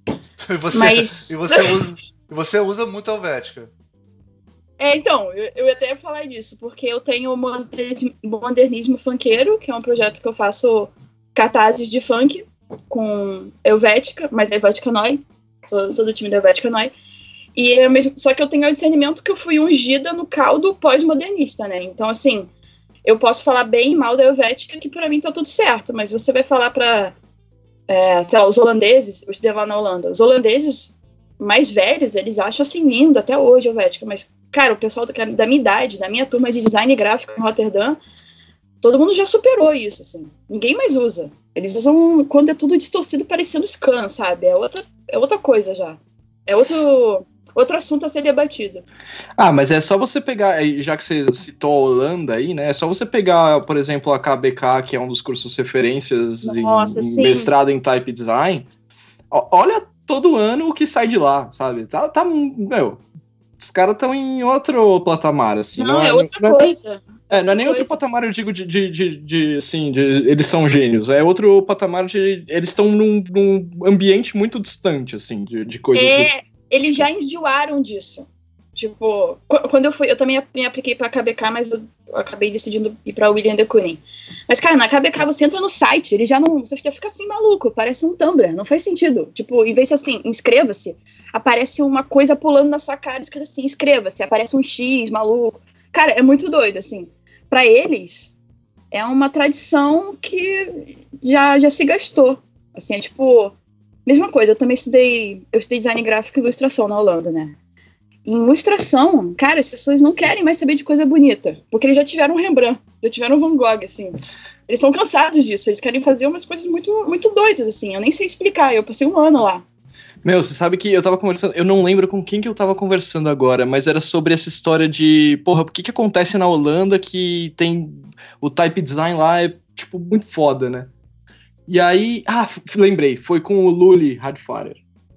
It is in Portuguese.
E você, Mas e você usa, você usa muito Helvética. É, então, eu, eu até ia falar disso, porque eu tenho o modernismo, modernismo funkeiro, que é um projeto que eu faço cartazes de funk com Helvética, mas é Helvética Noi. Sou, sou do time da Helvética Noi. E é mesmo, só que eu tenho o discernimento que eu fui ungida no caldo pós-modernista, né? Então, assim, eu posso falar bem e mal da Helvética, que pra mim tá tudo certo, mas você vai falar pra, é, sei lá, os holandeses, eu estudei lá na Holanda, os holandeses mais velhos, eles acham assim lindo até hoje a Helvética, mas cara, o pessoal da, da minha idade, da minha turma de design gráfico em Rotterdam, todo mundo já superou isso, assim. Ninguém mais usa. Eles usam quando é tudo distorcido parecendo scan, sabe? É outra, é outra coisa já. É outro, outro assunto a ser debatido. Ah, mas é só você pegar, já que você citou a Holanda aí, né? É só você pegar, por exemplo, a KBK, que é um dos cursos referências Nossa, em sim. mestrado em type design. Olha todo ano o que sai de lá, sabe? Tá, tá meu, os caras estão em outro patamar, assim. Não, é, não outra não coisa. É, não é nem outro patamar, eu digo, de, de, de, de, assim, de eles são gênios. É outro patamar de. Eles estão num, num ambiente muito distante, assim, de, de coisas. É, eles já enjoaram disso. Tipo, qu- quando eu fui, eu também me apliquei pra KBK, mas eu, acabei decidindo ir pra William de Kooning. Mas, cara, na KBK você entra no site, ele já não. Você fica assim maluco, parece um Tumblr, não faz sentido. Tipo, em vez de assim, inscreva-se, aparece uma coisa pulando na sua cara, escrito assim, inscreva-se, aparece um X maluco. Cara, é muito doido, assim. Pra eles, é uma tradição que já, já se gastou. Assim, é tipo. Mesma coisa, eu também estudei. Eu estudei design gráfico e ilustração na Holanda, né? Em ilustração, cara, as pessoas não querem mais saber de coisa bonita. Porque eles já tiveram Rembrandt, já tiveram Van Gogh, assim. Eles são cansados disso, eles querem fazer umas coisas muito, muito doidas, assim. Eu nem sei explicar, eu passei um ano lá. Meu, você sabe que eu tava conversando, eu não lembro com quem que eu tava conversando agora, mas era sobre essa história de, porra, o que que acontece na Holanda que tem o type design lá é tipo muito foda, né? E aí, ah, lembrei, foi com o Luli Radfarer.